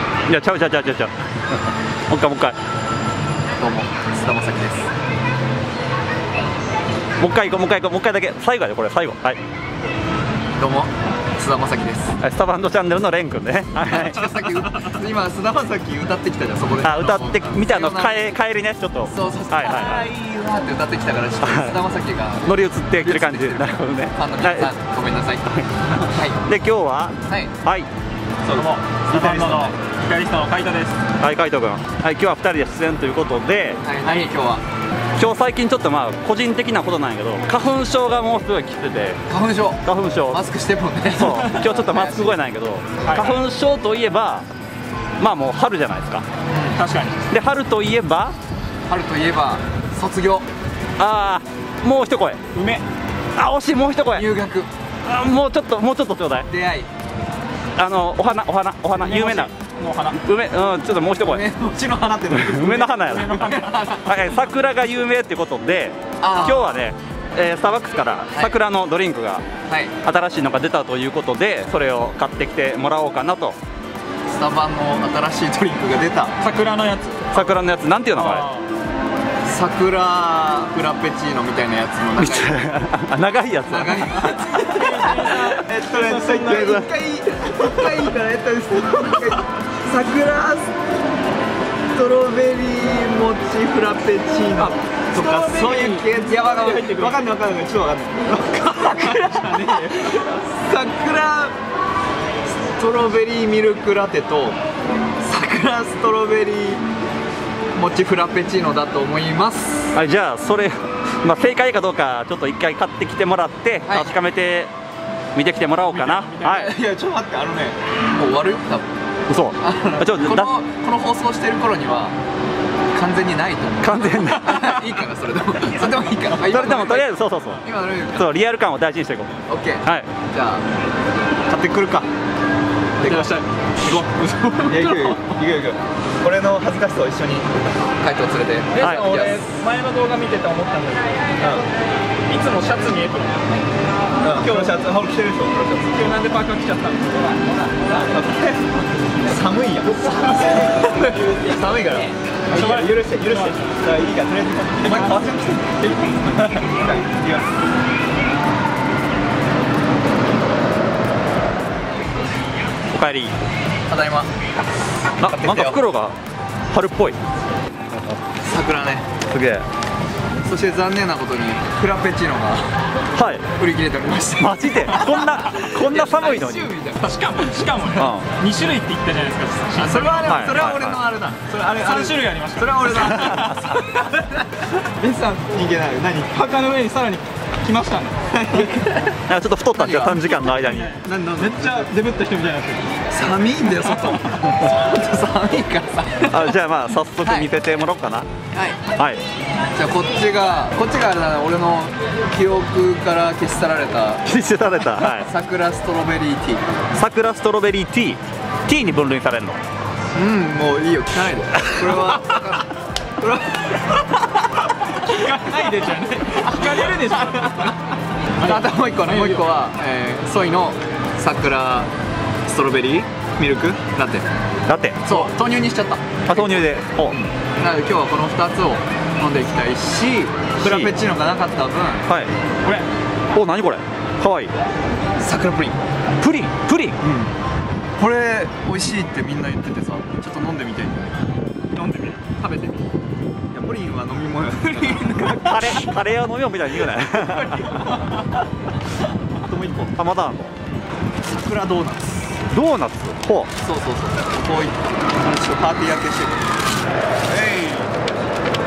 いやちゃうちゃうちゃうちゃうちゃう。もう一回もう一回。どうも菅田将暉です。もう一回行こうもう一回行こうもう一回だけ。最後やでこれ最後。はい。どうも菅田将暉です。はいスタバンドチャンネルのレン君ね。はい。さっき今菅田将暉歌ってきたじゃんそこで。あ歌ってみたの帰りねちょっと。そうそうそう。はいはいはい。って歌ってきたからちょっと菅田将暉が。乗り移ってきてる感じ。なるほどね。ファンの皆さんごめんなさい。はい。で今日ははい。はい。どうもスタバンドのギタリストの海斗です。はい海斗君。はい今日は2人で出演ということで。はい何今日は。今日最近ちょっとまあ個人的なことなんやけど花粉症がもうすごい来てて。花粉症。花粉症。マスクしてるもんね。そう。今日ちょっとマスク声なんやけどはい。花粉症といえばまあもう春じゃないですか。確かに。で春といえば？春といえば卒業。ああもう一声。梅。あ惜しいもう一声。入学。あもうちょっともうちょっとちょうだい。出会い。あのお花お花お花有名なの花。梅うんちょっともう一声。梅の花って梅の花やな。はい桜が有名ってことで今日はね、えースターバックスからい。桜のドリンクがはい。新しいのが出たということでそれを買ってきてもらおうかなと。スタバの新しいドリンクが出た。桜のやつ。桜のやつ。なんていうのこれあ桜フラペチーノみたいなやつの 長いやつ。長いえっとね一回一回一回いいからえっと桜ストロベリーもちフラペチーノとかそういう系いやわかんないわかんないわかんないちょっとわかんない桜じゃねえ桜ストロベリーミルクラテと桜ストロベリーもちフラペチーノだと思いますはいじゃあそれ、まあ、正解かどうかちょっと一回買ってきてもらって、確かめてはい見てきてもらおうかな。はい。いやちょっと待ってあのねもう終わるよ多分。嘘。ちょっとだこのこの放送してる頃には完全にないと思う。完全に。いいからそれでも。それでもいいから。それでもとりあえずそうそうそう。今のルールそうリアル感を大事にしていこう。オッケーはい。じゃあ買ってくるか。いってらっしゃい行こう。いや行くよ行くよ行くよ。これの恥ずかしさを一緒に海斗を連れて。はい行き俺ます。前の動画見てて思ったんだけどいつもシャツにエプロン今日のシャツ羽織着てるでしょ今日なんでパーカー着ちゃったの寒いやん。寒いから。しょうがない許して許してさあいいからとり。あえずお前革ジャン着てるいきま。すおかえりただいまななんか袋が春っぽい。桜ね。すげえそして残念なことにフラペチーノがはい。売り切れておりましたマジで？こんなこんな寒いのに？しかもしかもねう2種類って言ったじゃないですかあそれはあれ、はい。それは俺のあれだ、それあれあれ。3種類ありましたそれは俺だ。ミスさん人間ない。何？パーカーの上にさらに来ましたねなんかちょっと太ったんですよ時間の間に。何何めっちゃデブった人みたいになってる寒いんだよ外寒いからさ。あじゃあまあ早速見せてもらおうかな。はい。はい。じゃあこっちがこっちがあれだな俺の記憶から消し去られた。消してされた。はい。桜ストロベリーティー。桜ストロベリーティー。ティーに分類されるの。うんもういいよ聞かないで。これはこれは聞かないでじゃね聞かれるでしょあともう一個ねもう一個は、えーソイの桜ストロベリーミルクラテ。だってそう豆乳にしちゃった。あ豆乳で。お。なので今日はこの2つを飲んでいきたいしフラペチーノがなかった分はい。これ。お何これ。かわい。い桜プリン。プリン。プリン。これ美味しいってみんな言っててさちょっと飲んでみて。飲んでみる。食べてリンは飲み物カレーカレーを飲みようみたいに言うなよ。あともう一個玉だんご桜ドーナツ。ドーナツ？ほう。そうそうそう。こういって。ちょっとパーティー焼けしてる